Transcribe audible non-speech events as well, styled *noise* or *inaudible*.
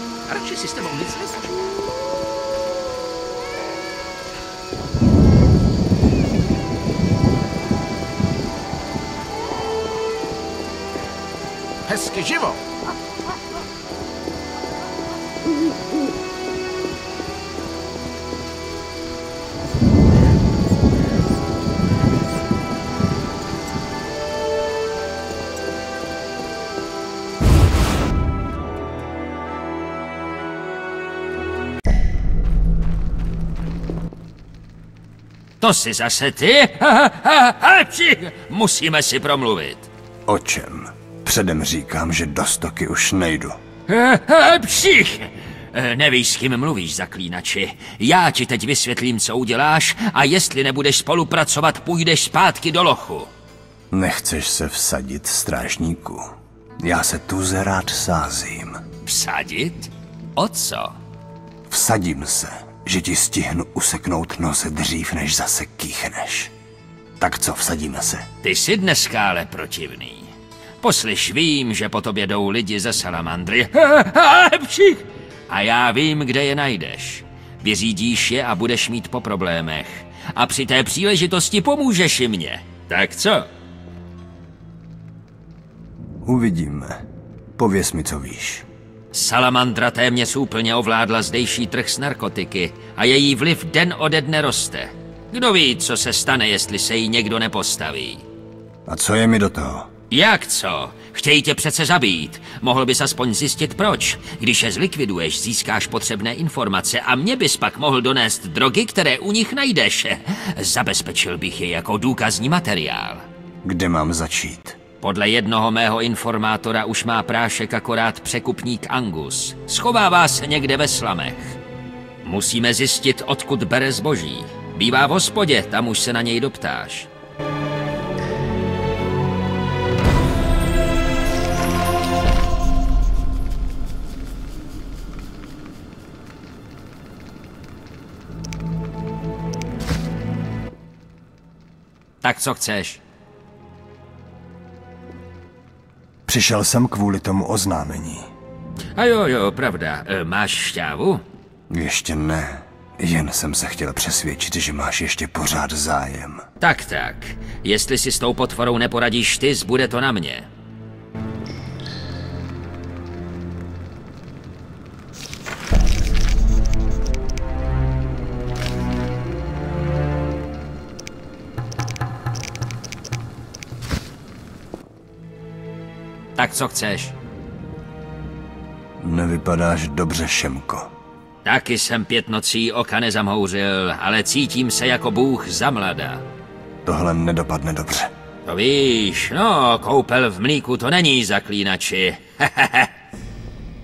Radši si s tebou nic nezačnu. Hezky živo. To si zase ty? *laughs* Musíme si promluvit. O čem? Předem říkám, že do stoky už nejdu. *laughs* Halpčík! Nevíš, s kým mluvíš, zaklínači. Já ti teď vysvětlím, co uděláš a jestli nebudeš spolupracovat, půjdeš zpátky do lochu. Nechceš se vsadit, strážníku? Já se tu rád sázím. Vsadit? O co? Vsadím se, že ti stihnu useknout nos dřív, než zase kýchneš. Tak co, vsadíme se? Ty jsi dneska ale protivný. Poslyš, vím, že po tobě jdou lidi ze salamandry. *laughs* A já vím, kde je najdeš. Vyřídíš je a budeš mít po problémech. A při té příležitosti pomůžeš i mně. Tak co? Uvidíme. Pověz mi, co víš. Salamandra téměř úplně ovládla zdejší trh s narkotiky a její vliv den ode dne roste. Kdo ví, co se stane, jestli se jí někdo nepostaví. A co je mi do toho? Jak co? Chtějí tě přece zabít. Mohl bys aspoň zjistit proč. Když je zlikviduješ, získáš potřebné informace a mě bys pak mohl donést drogy, které u nich najdeš. *laughs* Zabezpečil bych je jako důkazní materiál. Kde mám začít? Podle jednoho mého informátora už má prášek akorát překupník Angus. Schovává se někde ve slamech. Musíme zjistit, odkud bere zboží. Bývá v hospodě, tam už se na něj doptáš. Tak co chceš? Přišel jsem kvůli tomu oznámení. A jo, jo, pravda. E, máš šťávu? Ještě ne. Jen jsem se chtěl přesvědčit, že máš ještě pořád zájem. Tak, tak. Jestli si s tou potvorou neporadíš ty, zbude to na mě. Tak co chceš? Nevypadáš dobře, Šemko. Taky jsem pět nocí oka nezamhouřil, ale cítím se jako bůh za mlada. Tohle nedopadne dobře. To víš, no, koupel v mlíku to není zaklínači. *laughs*